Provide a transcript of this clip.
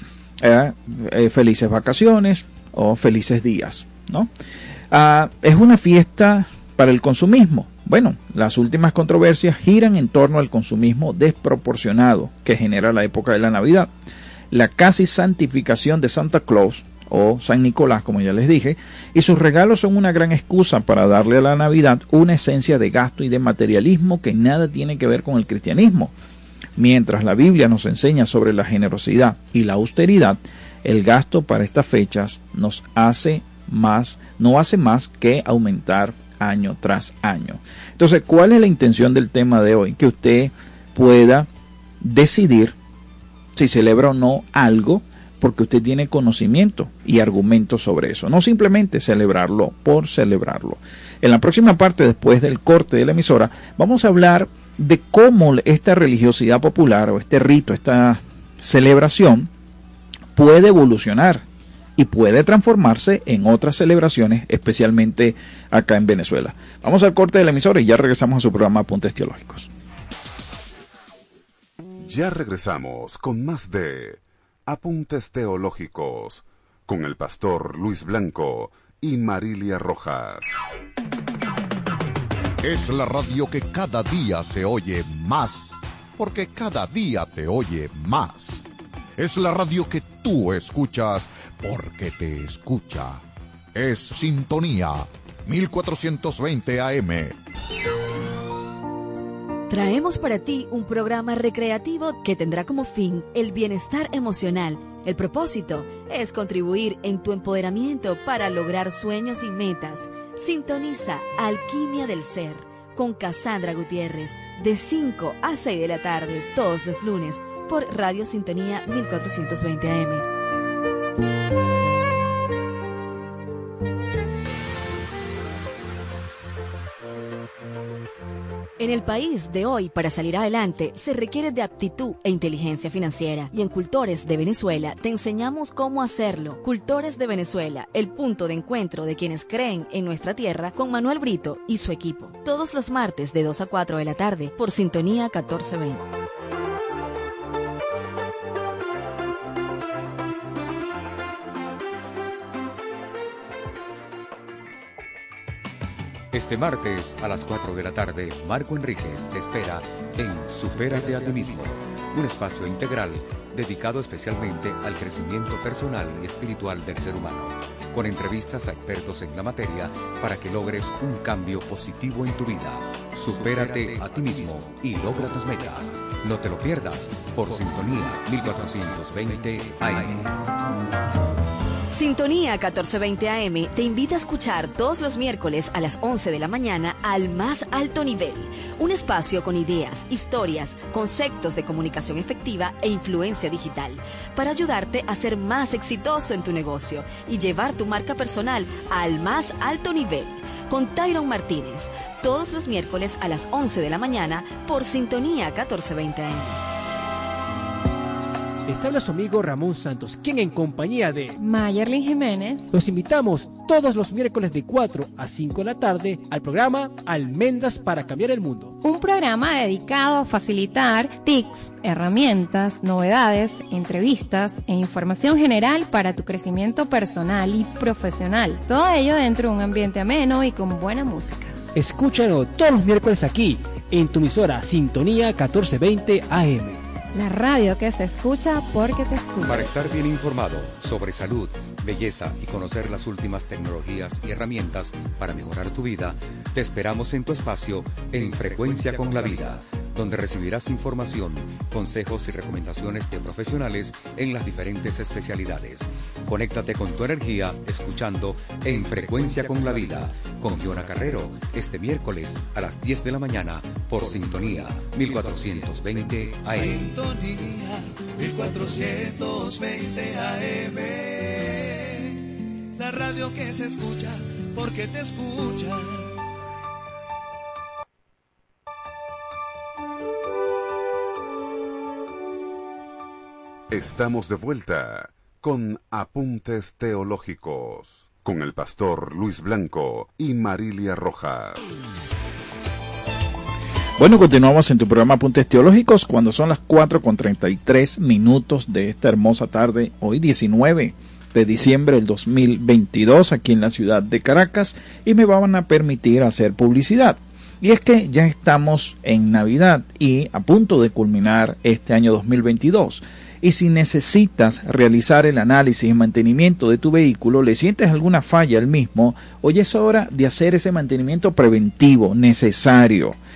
eh, eh, felices vacaciones o felices días. ¿no? Ah, es una fiesta para el consumismo. Bueno, las últimas controversias giran en torno al consumismo desproporcionado que genera la época de la Navidad. La casi santificación de Santa Claus o San Nicolás, como ya les dije, y sus regalos son una gran excusa para darle a la Navidad una esencia de gasto y de materialismo que nada tiene que ver con el cristianismo. Mientras la Biblia nos enseña sobre la generosidad y la austeridad, el gasto para estas fechas nos hace más, no hace más que aumentar año tras año. Entonces, ¿cuál es la intención del tema de hoy? Que usted pueda decidir si celebra o no algo porque usted tiene conocimiento y argumentos sobre eso, no simplemente celebrarlo por celebrarlo. En la próxima parte, después del corte de la emisora, vamos a hablar de cómo esta religiosidad popular o este rito, esta celebración, puede evolucionar y puede transformarse en otras celebraciones, especialmente acá en Venezuela. Vamos al corte de la emisora y ya regresamos a su programa Apuntes Teológicos. Ya regresamos con más de Apuntes Teológicos con el pastor Luis Blanco y Marilia Rojas. Es la radio que cada día se oye más, porque cada día te oye más. Es la radio que tú escuchas porque te escucha. Es Sintonía 1420 AM. Traemos para ti un programa recreativo que tendrá como fin el bienestar emocional. El propósito es contribuir en tu empoderamiento para lograr sueños y metas. Sintoniza Alquimia del Ser con Cassandra Gutiérrez de 5 a 6 de la tarde todos los lunes por Radio Sintonía 1420 AM. En el país de hoy, para salir adelante, se requiere de aptitud e inteligencia financiera. Y en Cultores de Venezuela te enseñamos cómo hacerlo. Cultores de Venezuela, el punto de encuentro de quienes creen en nuestra tierra con Manuel Brito y su equipo. Todos los martes de 2 a 4 de la tarde por Sintonía 1420. Este martes a las 4 de la tarde, Marco Enríquez te espera en Supérate a ti mismo, un espacio integral dedicado especialmente al crecimiento personal y espiritual del ser humano, con entrevistas a expertos en la materia para que logres un cambio positivo en tu vida. Supérate a ti mismo y logra tus metas. No te lo pierdas por Sintonía 1420 AM. Sintonía 1420 AM te invita a escuchar todos los miércoles a las 11 de la mañana al más alto nivel, un espacio con ideas, historias, conceptos de comunicación efectiva e influencia digital para ayudarte a ser más exitoso en tu negocio y llevar tu marca personal al más alto nivel. Con Tyron Martínez, todos los miércoles a las 11 de la mañana por Sintonía 1420 AM. Les habla su amigo Ramón Santos, quien en compañía de Mayerlin Jiménez los invitamos todos los miércoles de 4 a 5 de la tarde al programa Almendras para Cambiar el Mundo. Un programa dedicado a facilitar tips, herramientas, novedades, entrevistas e información general para tu crecimiento personal y profesional. Todo ello dentro de un ambiente ameno y con buena música. Escúchalo todos los miércoles aquí, en tu emisora Sintonía 1420 AM. La radio que se escucha porque te escucha. Para estar bien informado sobre salud, belleza y conocer las últimas tecnologías y herramientas para mejorar tu vida, te esperamos en tu espacio en Frecuencia con la Vida donde recibirás información, consejos y recomendaciones de profesionales en las diferentes especialidades. Conéctate con tu energía escuchando En Frecuencia con la Vida con Giona Carrero este miércoles a las 10 de la mañana por Sintonía 1420 AM. Sintonía 1420 AM. La radio que se escucha porque te escucha. Estamos de vuelta con Apuntes Teológicos, con el pastor Luis Blanco y Marilia Rojas. Bueno, continuamos en tu programa Apuntes Teológicos cuando son las 4 con 33 minutos de esta hermosa tarde, hoy 19 de diciembre del 2022 aquí en la ciudad de Caracas y me van a permitir hacer publicidad. Y es que ya estamos en Navidad y a punto de culminar este año 2022 y si necesitas realizar el análisis y mantenimiento de tu vehículo, le sientes alguna falla al mismo, hoy es hora de hacer ese mantenimiento preventivo necesario